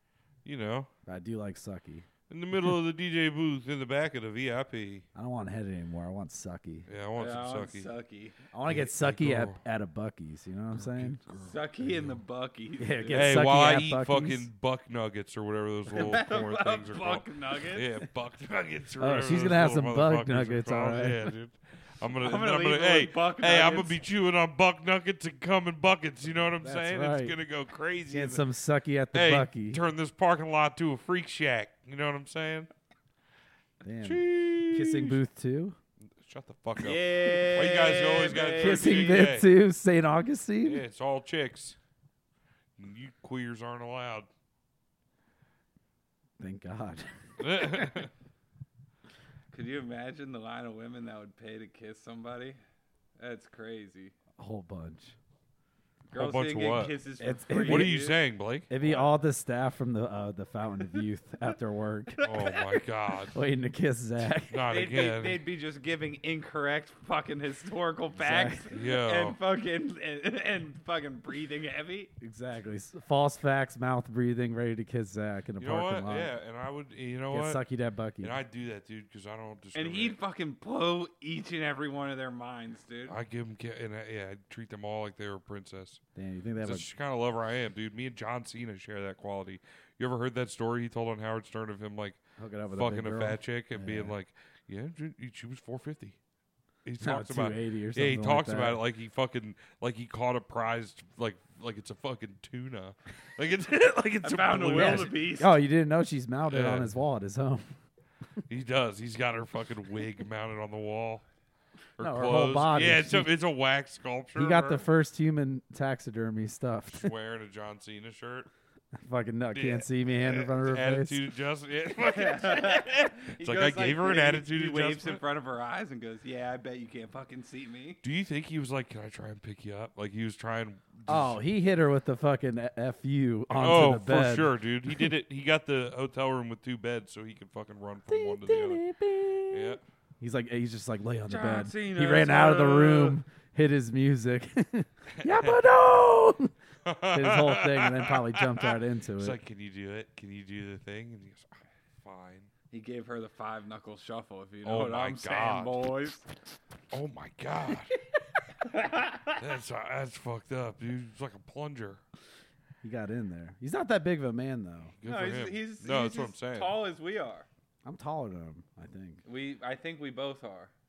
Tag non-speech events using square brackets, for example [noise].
You know, I do like sucky. in the middle of the DJ booth in the back of the VIP. I don't want head anymore. I want sucky. Yeah, I want Yeah, some I'm sucky. Sucky. I want to Yeah, get sucky at, girl. at a Bucky's. You know what I'm saying? Sucky in the Bucky. Yeah, get Hey, sucky while I at eat Buc-ee's. fucking buck nuggets or whatever [laughs] those little corn things are called. Buck nuggets. Yeah, buck [laughs] nuggets. or Oh, whatever she's those gonna have little some buck motherfuckers are nuggets, all called. right. Yeah, dude. I'm gonna, [laughs] I'm I'm gonna gonna, leave her with hey, buck hey, I'm gonna nuggets. be chewing on buck nuggets and coming buckets. You know what I'm That's saying? right. It's gonna go crazy. in Get the- some sucky at the [laughs] hey, Bucky. turn this parking lot to a freak shack. You know what I'm saying? Damn. Jeez. Kissing booth two. Shut the fuck up. Yeah. Why you guys always gotta baby. Hey, kiss Kissing yeah, booth yeah. two. St. Augustine. Yeah, it's all chicks. You queers aren't [laughs] allowed. [laughs] Thank God. Could you imagine the line of women that would pay to kiss somebody? That's crazy. A whole bunch. Girls bunch of didn't get what? kisses for It's- free, what are you dude. saying, Blake? It'd be all the staff from the uh, the Fountain of Youth [laughs] after work Oh my god. waiting to [laughs] kiss Zach. Not They'd be, again. they'd be just giving incorrect fucking historical facts [laughs] Yo. and fucking and, and fucking breathing heavy. Exactly. S- False facts, mouth breathing, ready to kiss Zach in a you know parking what? lot. Yeah, and I would. You know what? Get sucky that Bucky. And I do that, dude, because I don't. And discriminate. he'd fucking blow each and every one of their minds, dude. I give them, and I, yeah, I treat them all like they were a princess. Damn, you think they have That's the kind of lover I am, dude. Me and John Cena share that quality. You ever heard that story he told on Howard Stern of him like a hooking up with a, fucking big a, girl? [laughs] fat chick and being Yeah. like, yeah, she- she was four fifty. He No, talks about 280 or yeah, he something like talks that. about it like he fucking like he caught a prize like like it's a fucking tuna, like it's [laughs] like [laughs] it's I found a blue- Yes. wildebeest. Oh, you didn't know she's mounted Yeah. on his wall at his home. He does. He's got her fucking [laughs] wig mounted on the wall. Her No, her clothes. whole body. Yeah, it's a, She- it's a wax sculpture. He got of the her. first human taxidermy stuffed. [laughs] She's [laughs] wearing a John Cena shirt. fucking nut Yeah. can't see me hand in front [laughs] of her attitude [laughs] adjustment. Yeah. He It's like, goes I gave her an he- attitude He waves in adjustment. front of her eyes and goes, "Yeah, I bet you can't fucking see me." Do you think he was like, "Can I try and pick you up?" Like he was trying. face. Oh, he hit her with the fucking fu onto Oh, the for bed. sure, dude. He [laughs] did it. He got the hotel room with two beds, so he could fucking run from one to the other. Yeah. He's like, he's just like lay on the John bed. Cena's he ran out of the room, hit his music, [laughs] Yappadoo! his whole thing, and then probably jumped right into It's it. like, "Can you do it? Can you do the thing?" And he goes, "Ah, "Fine." He gave her the five knuckle shuffle, if you know Oh what my I'm saying, God. boys. Oh my [laughs] god. that's uh, that's fucked up, dude. It's like a plunger. he got in there. He's not that big of a man though. Good no, for he's, him. he's no, he's that's what I'm as saying. Tall as we are, I'm taller than him, I think. we I think we both are.